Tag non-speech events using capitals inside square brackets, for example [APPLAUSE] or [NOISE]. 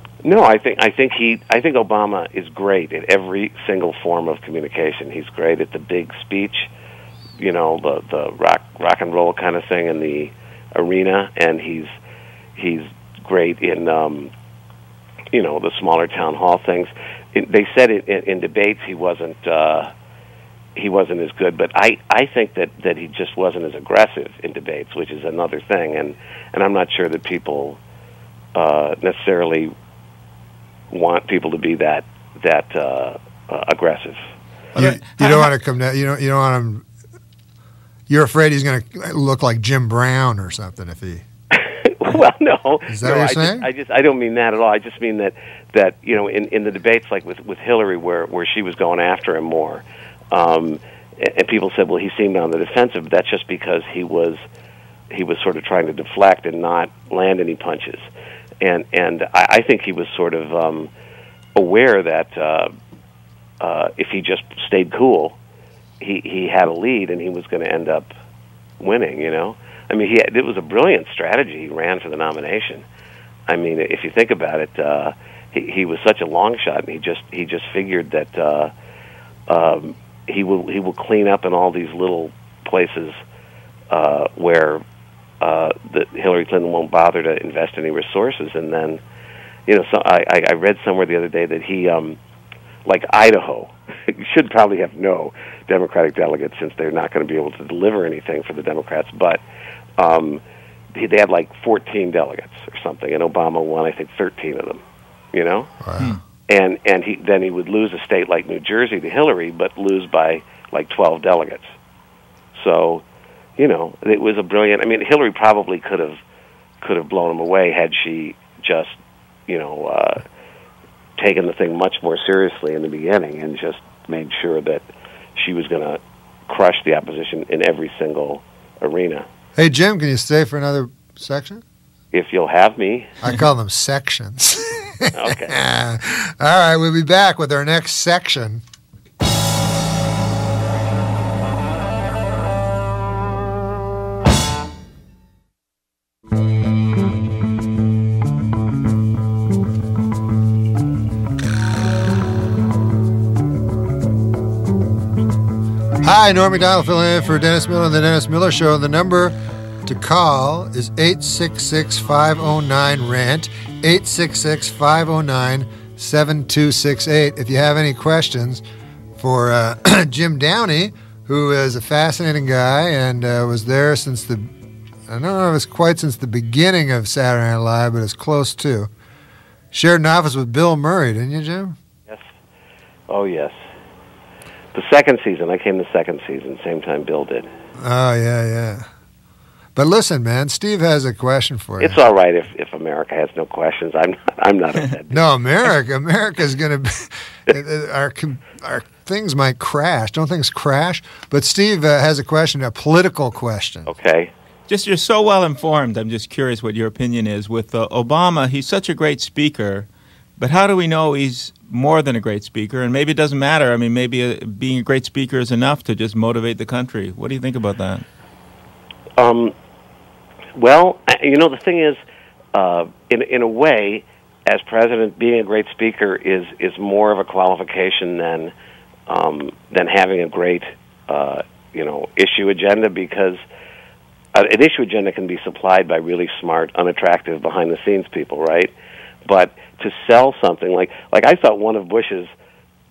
no, I think I think he I think Obama is great at every single form of communication. He's great at the big speech, you know, the the rock rock and roll kind of thing in the arena and he's he's great in um you know, the smaller town hall things. It, they said it, in, in debates he wasn't uh, he wasn't as good, but I I think that that he just wasn't as aggressive in debates, which is another thing, and and I'm not sure that people uh, necessarily want people to be that that uh, uh, aggressive. You, you don't want to come down. You don't. You don't want him. You're afraid he's going to look like Jim Brown or something if he. [LAUGHS] well, no. Is that no, what you're I saying? Just, I just I don't mean that at all. I just mean that that you know in in the debates like with with Hillary where where she was going after him more, um, and, people said, well, he seemed on the defensive. That's just because he was he was sort of trying to deflect and not land any punches, and and I, I think he was sort of um, aware that uh, uh, if he just stayed cool, he he had a lead and he was going to end up winning. You know, I mean, he had, it was a brilliant strategy. He ran for the nomination. I mean, if you think about it, uh, he he was such a long shot, and he just he just figured that uh, um, he will he will clean up in all these little places uh, where uh, that Hillary Clinton won't bother to invest any resources, and then you know, so I I I read somewhere the other day that he um, like Idaho [LAUGHS] should probably have no Democratic delegates since they're not going to be able to deliver anything for the Democrats, but um, they had like 14 delegates or something, and Obama won I think 13 of them. You know, Wow. And and he then he would lose a state like New Jersey to Hillary, but lose by like 12 delegates. So, you know, it was a brilliant. I mean, Hillary probably could have could have blown him away had she just, you know, uh, taken the thing much more seriously in the beginning and just made sure that she was going to crush the opposition in every single arena. Hey Jim, can you stay for another section? If you'll have me, I call them sections. Okay. [LAUGHS] All right, we'll be back with our next section. Hi, Norm Macdonald filling in for Dennis Miller on the Dennis Miller Show. The number to call is 866 509 RANT, 866 509 7268. If you have any questions for uh, [CLEARS THROAT] Jim Downey, who is a fascinating guy and uh, was there since the, I don't know if it's quite since the beginning of Saturday Night Live, but it's close to. Shared an office with Bill Murray, didn't you, Jim? Yes. Oh, yes. The second season, I came the second season, same time Bill did. Oh, yeah, yeah. But listen, man, Steve has a question for you. It's all right if, if America has no questions. I'm not, [LAUGHS] I'm not upset. No, America. [LAUGHS] America's going to be our our things might crash. Don't things crash? But Steve uh, has a question, a political question. Okay. Just you're so well informed. I'm just curious what your opinion is with uh, Obama. He's such a great speaker, but how do we know he's more than a great speaker? And maybe it doesn't matter. I mean, maybe uh being a great speaker is enough to just motivate the country. What do you think about that? Um, well, you know, the thing is, uh, in in a way, as president, being a great speaker is is more of a qualification than um, than having a great uh, you know issue agenda because uh, an issue agenda can be supplied by really smart, unattractive, behind the scenes people, right? But to sell something like like I thought one of Bush's